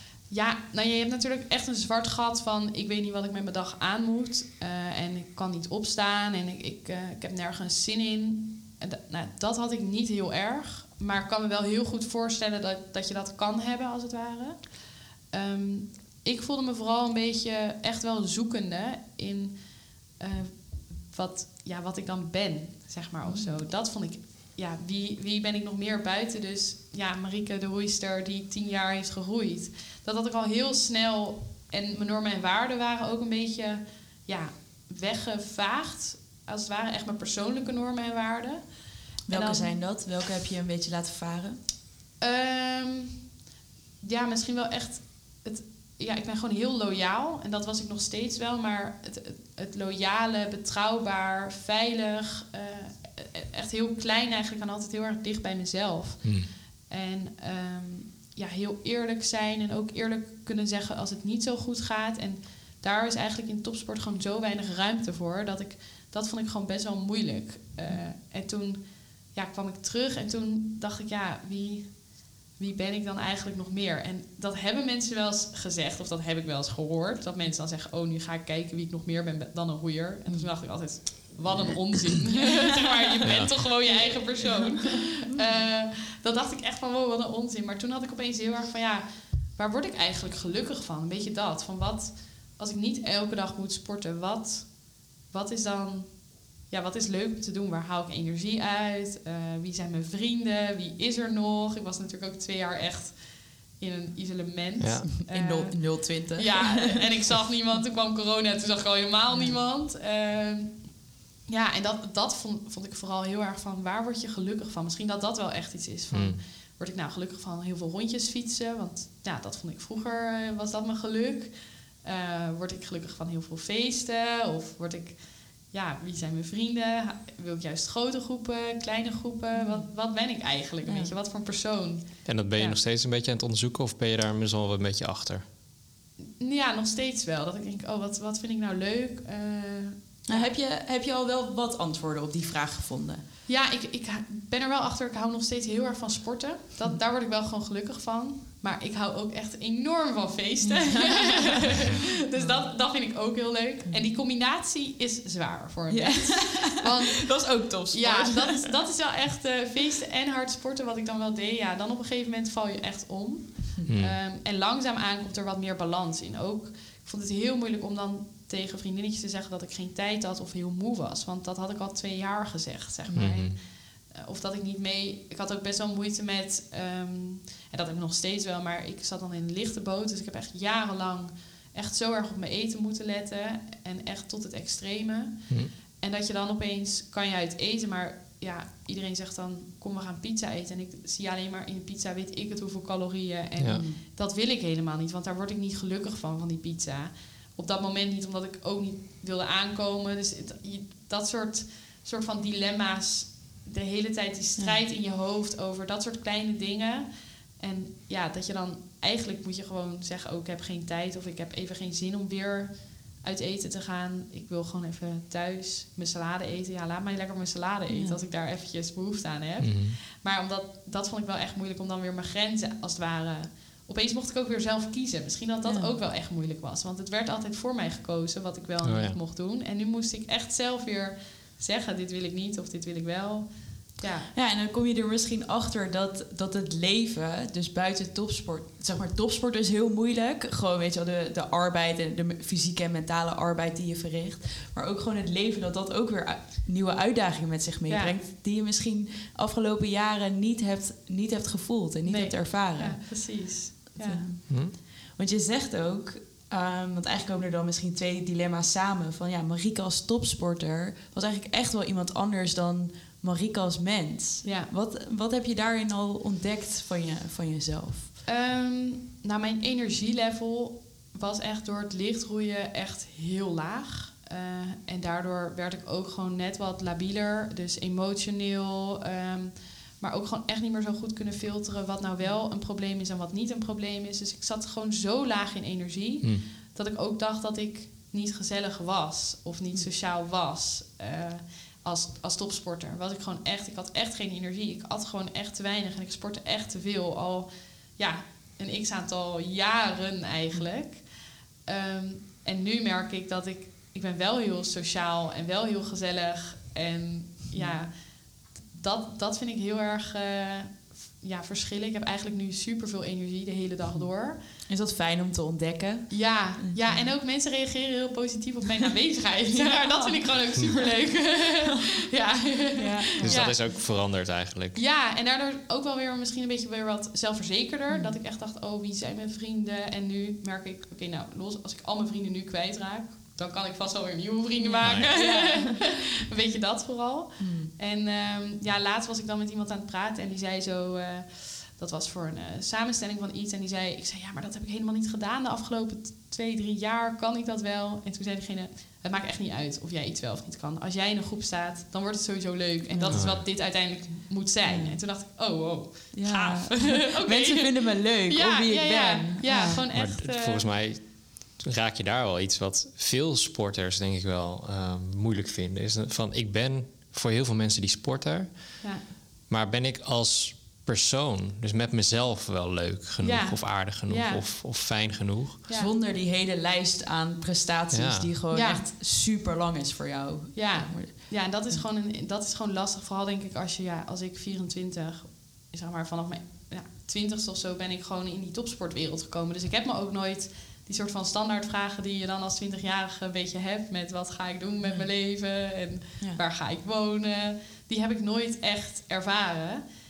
Ja, nou je hebt natuurlijk echt een zwart gat van ik weet niet wat ik met mijn dag aan moet. en ik kan niet opstaan en ik, ik, ik heb nergens zin in. En nou, dat had ik niet heel erg. Maar ik kan me wel heel goed voorstellen dat, dat je dat kan hebben, als het ware. Ehm, ik voelde me vooral een beetje echt wel zoekende in eh, wat, ja, wat ik dan ben, zeg maar, of zo. Dat vond ik, ja, wie, wie ben ik nog meer buiten? Dus ja, Marieke de roeister die tien jaar heeft geroeid. Dat had ik al heel snel, en mijn normen en waarden waren ook een beetje, ja, weggevaagd. Als het ware echt mijn persoonlijke normen en waarden. Welke dan- zijn dat? Welke heb je een beetje laten varen? Ehm, ja, misschien wel echt. Het, ja, ik ben gewoon heel loyaal. En dat was ik nog steeds wel. Maar het, het, het loyale, betrouwbaar, veilig. eh, echt heel klein eigenlijk. En altijd heel erg dicht bij mezelf. Hmm. En ehm, ja, heel eerlijk zijn. En ook eerlijk kunnen zeggen als het niet zo goed gaat. En daar is eigenlijk in topsport gewoon zo weinig ruimte voor. Dat ik, dat vond ik gewoon best wel moeilijk. Eh, en toen ja, kwam ik terug. En toen dacht ik, ja, wie, wie ben ik dan eigenlijk nog meer? En dat hebben mensen wel eens gezegd. Of dat heb ik wel eens gehoord. Dat mensen dan zeggen, oh, nu ga ik kijken wie ik nog meer ben dan een roeier. En toen dacht ik altijd, wat een onzin. zeg maar, je bent toch gewoon je eigen persoon. Eh, dat dacht ik echt van, wow, wat een onzin. Maar toen had ik opeens heel erg van, ja, waar word ik eigenlijk gelukkig van? Een beetje dat. Van wat, als ik niet elke dag moet sporten, wat, wat is dan... Ja, wat is leuk om te doen? Waar haal ik energie uit? Eh, wie zijn mijn vrienden? Wie is er nog? Ik was natuurlijk ook twee jaar echt in een isolement. Ja. In Eh, 0, 020. ja, en ik zag niemand. Toen kwam corona, toen zag ik al helemaal niemand. Ehm, ja, en dat, dat vond, vond ik vooral heel erg van... waar word je gelukkig van? Misschien dat dat wel echt iets is van... Hmm. word ik nou gelukkig van heel veel rondjes fietsen? Want ja, dat vond ik vroeger, eh, was dat mijn geluk. Eh, word ik gelukkig van heel veel feesten? Of word ik... Ja, wie zijn mijn vrienden? Wil ik juist grote groepen, kleine groepen? Wat, wat ben ik eigenlijk een Ja. beetje? Wat voor een persoon? En dat ben je Ja. nog steeds een beetje aan het onderzoeken... of ben je daar inmiddels al een beetje achter? Ja, nog steeds wel. Dat ik denk, oh, wat, wat vind ik nou leuk? Eh, Nou, heb, je, heb je al wel wat antwoorden op die vraag gevonden? Ja, ik, ik ben er wel achter. Ik hou nog steeds heel erg van sporten. Dat, daar word ik wel gewoon gelukkig van. Maar ik hou ook echt enorm van feesten. dus dat, dat vind ik ook heel leuk. En die combinatie is zwaar voor een mens. Want Dat is ook topsport. ja, dat is, dat is wel echt eh, feesten en hard sporten wat ik dan wel deed. Ja, dan op een gegeven moment val je echt om. Hmm. Ehm, en langzaamaan komt er wat meer balans in. Ook, ik vond het heel moeilijk om dan tegen vriendinnetjes te zeggen dat ik geen tijd had of heel moe was. Want dat had ik al twee jaar gezegd, zeg maar. Eh, Of dat ik niet mee... Ik had ook best wel moeite met... ehm, en dat heb ik nog steeds wel, maar ik zat dan in een lichte boot. Dus ik heb echt jarenlang echt zo erg op mijn eten moeten letten. En echt tot het extreme. Hm. En dat je dan opeens kan je uit eten, maar ja, iedereen zegt dan kom we gaan pizza eten. En ik zie alleen maar in de pizza weet ik het hoeveel calorieën. En Ja. dat wil ik helemaal niet, want daar word ik niet gelukkig van, van die pizza. Op dat moment niet, omdat ik ook niet wilde aankomen. Dus het- je- dat soort, soort van dilemma's, de hele tijd die strijd in je hoofd over dat soort kleine dingen. En ja, dat je dan eigenlijk moet je gewoon zeggen: Oh, ik heb geen tijd of ik heb even geen zin om weer uit eten te gaan. Ik wil gewoon even thuis mijn salade eten. Ja, laat mij lekker mijn salade eten Ja. als ik daar eventjes behoefte aan heb. Mhm. Maar omdat, dat vond ik wel echt moeilijk om dan weer mijn grenzen als het ware. Opeens mocht ik ook weer zelf kiezen. Misschien dat dat Ja. ook wel echt moeilijk was. Want het werd altijd voor mij gekozen wat ik wel en Oh, niet ja. mocht doen. En nu moest ik echt zelf weer zeggen: dit wil ik niet of dit wil ik wel. Ja, Ja, en dan kom je er misschien achter dat, dat het leven, dus buiten topsport, zeg maar, topsport is heel moeilijk. Gewoon, weet je wel, de, de arbeid en de fysieke en mentale arbeid die je verricht. Maar ook gewoon het leven, dat dat ook weer nieuwe uitdagingen met zich meebrengt. Die je misschien afgelopen jaren niet hebt, niet hebt gevoeld en niet Nee. hebt ervaren. ja precies. Ja. eh, Hm? want je zegt ook, ehm, want eigenlijk komen er dan misschien twee dilemma's samen. Van ja, Marieke als topsporter was eigenlijk echt wel iemand anders dan Marieke als mens. Ja. Wat, wat heb je daarin al ontdekt van, je, van jezelf? Ehm, nou, mijn energielevel was echt door het lichtroeien echt heel laag. Eh, en daardoor werd ik ook gewoon net wat labieler. Dus emotioneel. ehm, maar ook gewoon echt niet meer zo goed kunnen filteren wat nou wel een probleem is en wat niet een probleem is. Dus ik zat gewoon zo laag in energie Hm. dat ik ook dacht dat ik niet gezellig was of niet sociaal was eh, als, als topsporter. Was ik gewoon echt, ik had echt geen energie. Ik at gewoon echt te weinig en ik sportte echt te veel. Al ja, een x aantal jaren eigenlijk. Ehm, en nu merk ik dat ik, ik ben wel heel sociaal en wel heel gezellig. En ja, dat, dat vind ik heel erg eh, ja, verschillen. Ik heb eigenlijk nu superveel energie de hele dag door. Is dat fijn om te ontdekken? Ja, ja, en ook mensen reageren heel positief op mijn aanwezigheid. Ja, dat vind ik gewoon ook superleuk. ja. Ja. Dus Ja. dat is ook veranderd eigenlijk. ja, en daardoor ook wel weer misschien een beetje weer wat zelfverzekerder. Dat ik echt dacht, oh, wie zijn mijn vrienden? En nu merk ik, oké, nou, los, als ik al mijn vrienden nu kwijtraak... dan kan ik vast wel weer nieuwe vrienden maken. Weet je dat vooral? Hmm. En ehm, ja, laatst was ik dan met iemand aan het praten en die zei zo... eh, dat was voor een eh, samenstelling van iets. En die zei, ik zei, ja, maar dat heb ik helemaal niet gedaan de afgelopen twee, drie jaar. Kan ik dat wel? En toen zei diegene, het maakt echt niet uit of jij iets wel of niet kan. Als jij in een groep staat, dan wordt het sowieso leuk. En dat is wat dit uiteindelijk moet zijn. En toen dacht ik, oh, wow, Ja. gaaf. Oké. Mensen vinden me leuk, ja, om wie ik ja, ja. ben. Ja, gewoon Maar echt... eh, volgens mij raak je daar wel iets wat veel sporters denk ik wel eh, moeilijk vinden. Is van ik ben voor heel veel mensen die sporter, ja. maar ben ik als persoon, dus met mezelf wel leuk genoeg Ja. of aardig genoeg Ja. of, of fijn genoeg? Ja. Zonder die hele lijst aan prestaties Ja. die gewoon Ja. echt super lang is voor jou. Ja, ja en dat is, gewoon een, dat is gewoon lastig. Vooral denk ik als je, ja, als ik 24, zeg maar vanaf mijn ja, 20ste of zo ben ik gewoon in die topsportwereld gekomen. Dus ik heb me ook nooit die soort van standaardvragen die je dan als 20-jarige een beetje hebt met wat ga ik doen met mijn leven en Ja. waar ga ik wonen, die heb ik nooit echt ervaren.